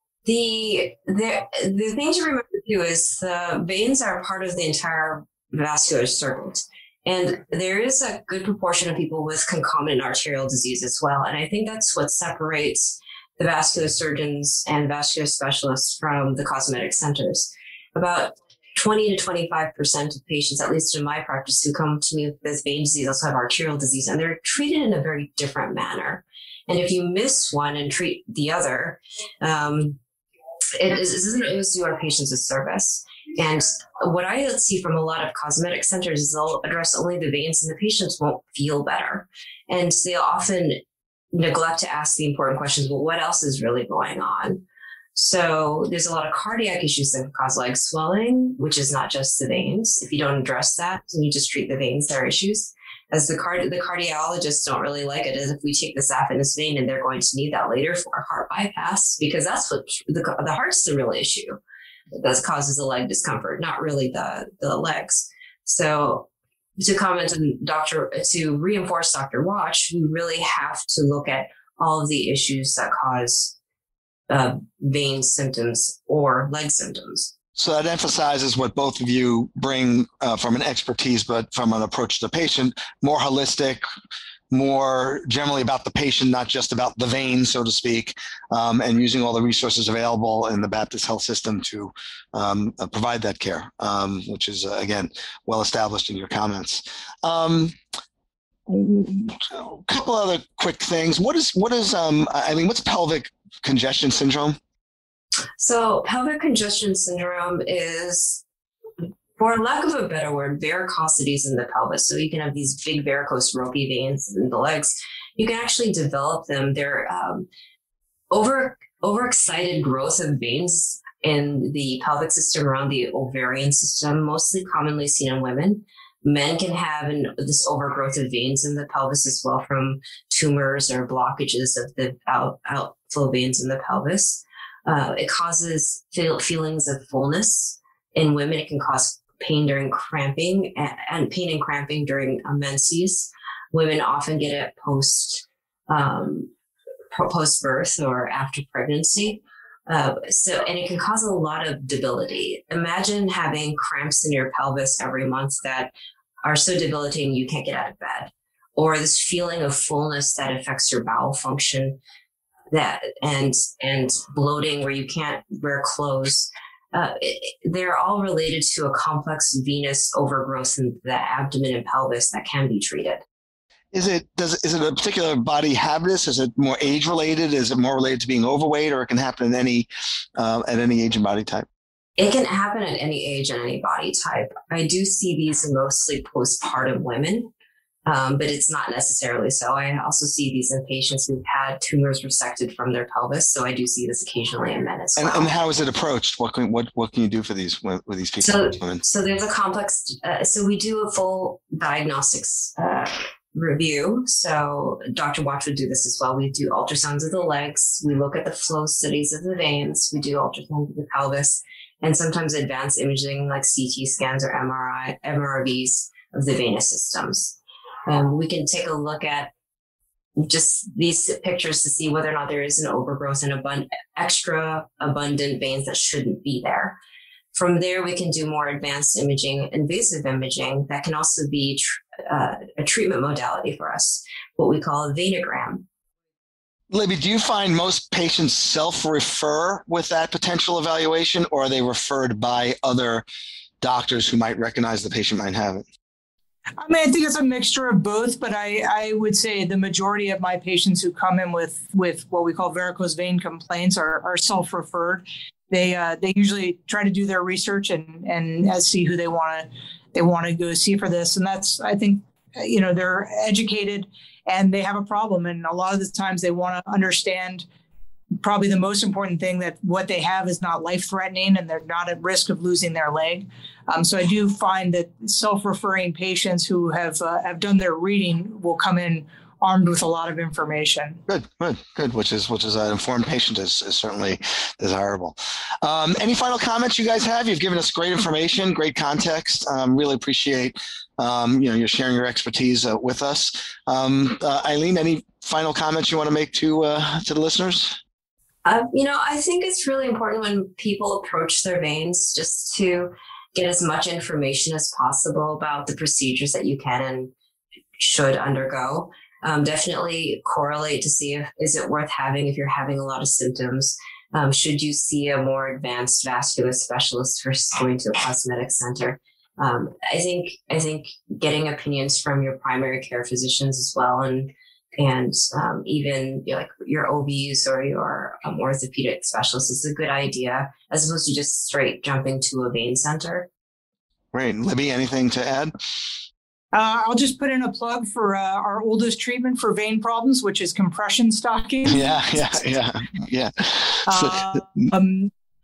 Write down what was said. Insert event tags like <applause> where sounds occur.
The, the the thing to remember too is the veins are part of the entire vascular circuit. And there is a good proportion of people with concomitant arterial disease as well. And I think that's what separates the vascular surgeons and vascular specialists from the cosmetic centers. About 20 to 25% of patients, at least in my practice, who come to me with this vein disease also have arterial disease, and they're treated in a very different manner. And if you miss one and treat the other, um, it, is, not always do our patients a service. And what I see from a lot of cosmetic centers is they'll address only the veins and the patients won't feel better. And they'll often neglect to ask the important questions well, what else is really going on? So there's a lot of cardiac issues that cause leg swelling, which is not just the veins. If you don't address that and you just treat the veins, there are issues. As the card, the cardiologists don't really like it, as if we take the saphenous vein and they're going to need that later for a heart bypass because that's what the, the heart's the real issue that causes the leg discomfort, not really the the legs. So to comment on Dr. to reinforce Dr. Watch, we really have to look at all of the issues that cause uh, vein symptoms or leg symptoms. So that emphasizes what both of you bring uh, from an expertise, but from an approach to the patient, more holistic, more generally about the patient, not just about the vein, so to speak, um, and using all the resources available in the Baptist health system to um, uh, provide that care, um, which is, uh, again, well established in your comments. Um, a couple other quick things. What is, what is, um, I mean, what's pelvic congestion syndrome? So, pelvic congestion syndrome is for lack of a better word, varicosities in the pelvis. So you can have these big varicose ropey veins in the legs. You can actually develop them. They're um, over overexcited growth of veins in the pelvic system around the ovarian system, mostly commonly seen in women. Men can have an, this overgrowth of veins in the pelvis as well from tumors or blockages of the out, outflow veins in the pelvis. Uh, it causes feel, feelings of fullness. In women, it can cause pain during cramping and pain and cramping during menses. Women often get it post um, post birth or after pregnancy. Uh, so, and it can cause a lot of debility. Imagine having cramps in your pelvis every month that are so debilitating you can't get out of bed, or this feeling of fullness that affects your bowel function, that and and bloating where you can't wear clothes uh, they're all related to a complex venous overgrowth in the abdomen and pelvis that can be treated. Is it does is it a particular body habitus? Is it more age related? Is it more related to being overweight, or it can happen in any uh, at any age and body type? It can happen at any age and any body type. I do see these mostly postpartum women um, but it's not necessarily so. I also see these in patients who've had tumors resected from their pelvis. So I do see this occasionally in men as well. And, and how is it approached? What can what what can you do for these with these people? So, so there's a complex. Uh, so we do a full diagnostics uh, review. So Dr. Watch would do this as well. We do ultrasounds of the legs. We look at the flow studies of the veins. We do ultrasounds of the pelvis, and sometimes advanced imaging like CT scans or MRI MRVs of the venous systems. Um, we can take a look at just these pictures to see whether or not there is an overgrowth and abund- extra abundant veins that shouldn't be there. From there, we can do more advanced imaging, invasive imaging that can also be tr- uh, a treatment modality for us, what we call a venogram. Libby, do you find most patients self refer with that potential evaluation, or are they referred by other doctors who might recognize the patient might have it? I mean, I think it's a mixture of both, but I, I would say the majority of my patients who come in with with what we call varicose vein complaints are, are self referred. They uh, they usually try to do their research and and see who they want to they want to go see for this, and that's I think you know they're educated and they have a problem, and a lot of the times they want to understand probably the most important thing that what they have is not life threatening and they're not at risk of losing their leg. Um, so I do find that self-referring patients who have uh, have done their reading will come in armed with a lot of information. Good, good, good. Which is which is an informed patient is, is certainly desirable. Um, any final comments you guys have? You've given us great information, great context. Um, really appreciate um, you know you're sharing your expertise uh, with us. Um, uh, Eileen, any final comments you want to make to uh, to the listeners? Uh, you know, I think it's really important when people approach their veins just to get as much information as possible about the procedures that you can and should undergo. Um, definitely correlate to see if is it worth having if you're having a lot of symptoms. Um, should you see a more advanced vascular specialist versus going to a cosmetic center? Um, I think I think getting opinions from your primary care physicians as well and and um, even you know, like your OBs or your um, orthopedic specialist is a good idea as opposed to just straight jumping to a vein center. Great. Libby, anything to add? Uh, I'll just put in a plug for uh, our oldest treatment for vein problems, which is compression stocking. <laughs> Yeah, yeah, yeah, yeah. Uh, um,